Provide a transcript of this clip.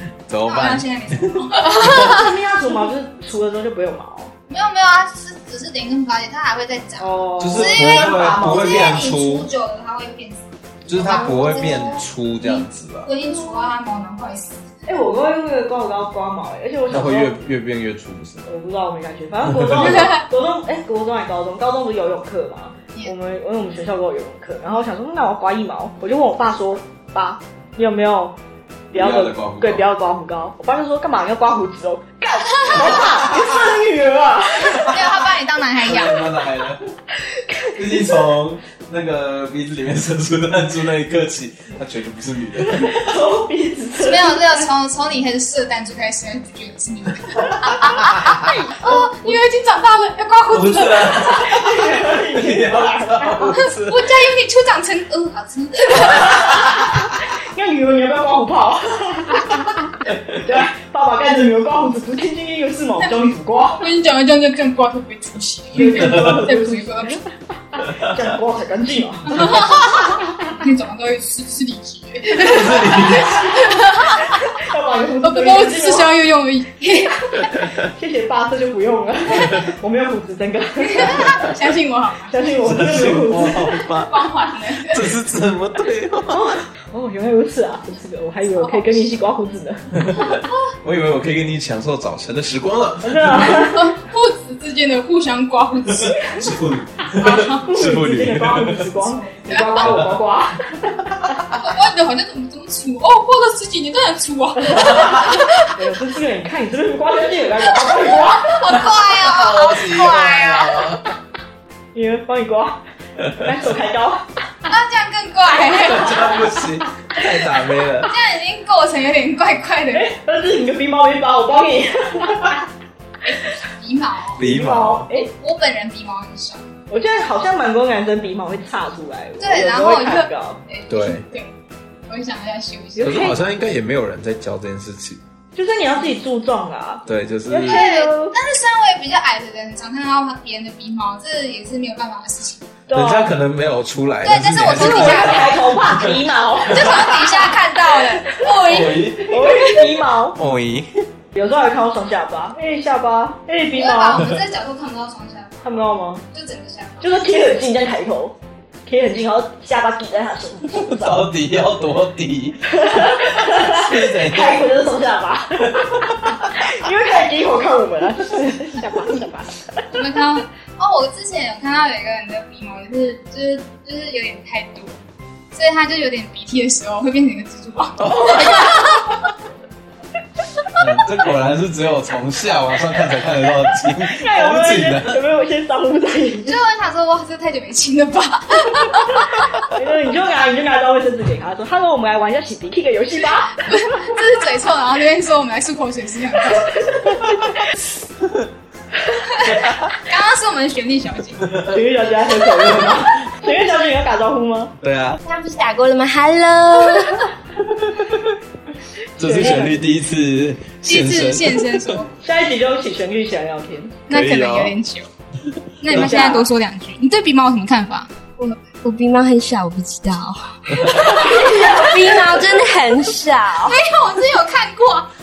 怎那么好像办？现在没什么。 这蜜蜡除毛就是除了之后就不会有毛没有没有啊，是只是零跟发现它还会再长，哦，就是因为不会不会就是因为变你粗除久了它会变死。就是它不会变粗这样子啊吧？我已经除到它毛囊快死了，哎，我刚用那个刮胡刀刮毛，哎而且我它小会时越候。越变越粗，不是吗？我不知道，我没感觉。反正国 中的时候，国中哎、国中还高中，高中不是游泳课嘛？ Yeah. 我们因为我们学校都有游泳课，然后我想说，那我要刮一毛，我就问我爸说，爸，你有没有不要不要的的刮胡刀对不要的刮胡刀？我爸就说，干嘛你要刮胡子哦？干，我爸，你是你女儿啊？ 没有，他把你当毕竟从那个鼻子里面伸出弹珠那一刻起，他绝对不是女人。抠鼻子，没有没有，从从你开始射弹珠开始，就觉得是你。哦，女儿已经长大了，要刮胡不子是了。啊，你要打胡子。我家有你初长成，嗯，好吃。那女儿你要不要刮胡 泡？对啊，爸爸看着女儿刮胡子，不天天又是嘛，我教你不刮，我跟你讲了，这样就更刮会不会出息？再不出息，这样刮才干净啊嘛。你早上都会吃吃里脊。要不然你胡哦，不子都过有我只是想要用用而已。谢谢爸，这就不 用了，我没有胡子，真的，相信我好吗？相信我，真真的没是有胡我子。好吧？光环呢？这是怎么对话？哦，原来如此啊！真是的，我还以为我可以跟你一起刮胡子呢。我以为我可以跟你享受早晨的时光了。真的啊， 父子之间的互相刮胡子，是妇女，是妇女真的刮胡子光，你刮刮我刮刮，我你的好像怎么怎么杵哦，过了十几年都能杵啊，没有，这这个呃你看，你这边刮干净了，来，我帮你好刮，怪啊，好怪啊，啊！女儿帮你刮，来手抬高，那这样更怪， 这样不行，太打妹这了。样已哦经构成有点怪怪的哎，儿子，你的鼻毛没拔，我帮你。鼻毛。鼻毛，，哎，我本人鼻毛很少，我觉得好像蛮多男生鼻毛会岔出来，对有时然候后会看到，对对哎对，我想要休息。有可些是好像应该也没有人在教这件事情。就是你要自己注重啊啦。对，就是有些人但是身为比较矮的人，常看到别人的鼻毛，这也是没有办法的事情。对啊人家可能没有出来，对但是我可从是从我底是下抬头怕 鼻毛，就从底下看到了，哦，咦我会鼻毛，哦咦，有时候还看到双下巴，哎，下巴，哎，鼻因为把毛我，们这角度看不到双下巴，看不到吗？就整个下巴。就是贴很近再抬头，贴很近，然后下巴抵在他手上， 到底要多低？是怎样？开口就是从下 巴，因为太低头看我们了，下巴下巴，有没有看到？ 哦，我之前有看到有一个人的鼻毛就是就是就是有点太多，所以他就有点鼻涕的时候会变成一个蜘蛛网。嗯这果然是只有从下往上看才看得到的景 哎啊看有没有风一景的。些有没有一些商务在眼睛，就是我想说，哇，这太久没亲了吧？ 你就你就拿你就拿到卫生纸给他说，Hello，我们来玩一下洗鼻涕的游戏吧。这是嘴臭，然后那边说我们来漱口水是这样。刚刚是我们的旋律小姐，水月小姐在喝口水吗？ 水月小姐，你要打招呼吗？对啊，刚不是打过了吗？Hello，这是旋律第一次第一现次身， 现身哦说，下一集就请旋律起来聊天。那可能有点 久。那你们现在多说两句，你对鼻毛有什么看法？ 我鼻毛很少，我不知道，我 鼻毛真的很少。没有，我之前有看过，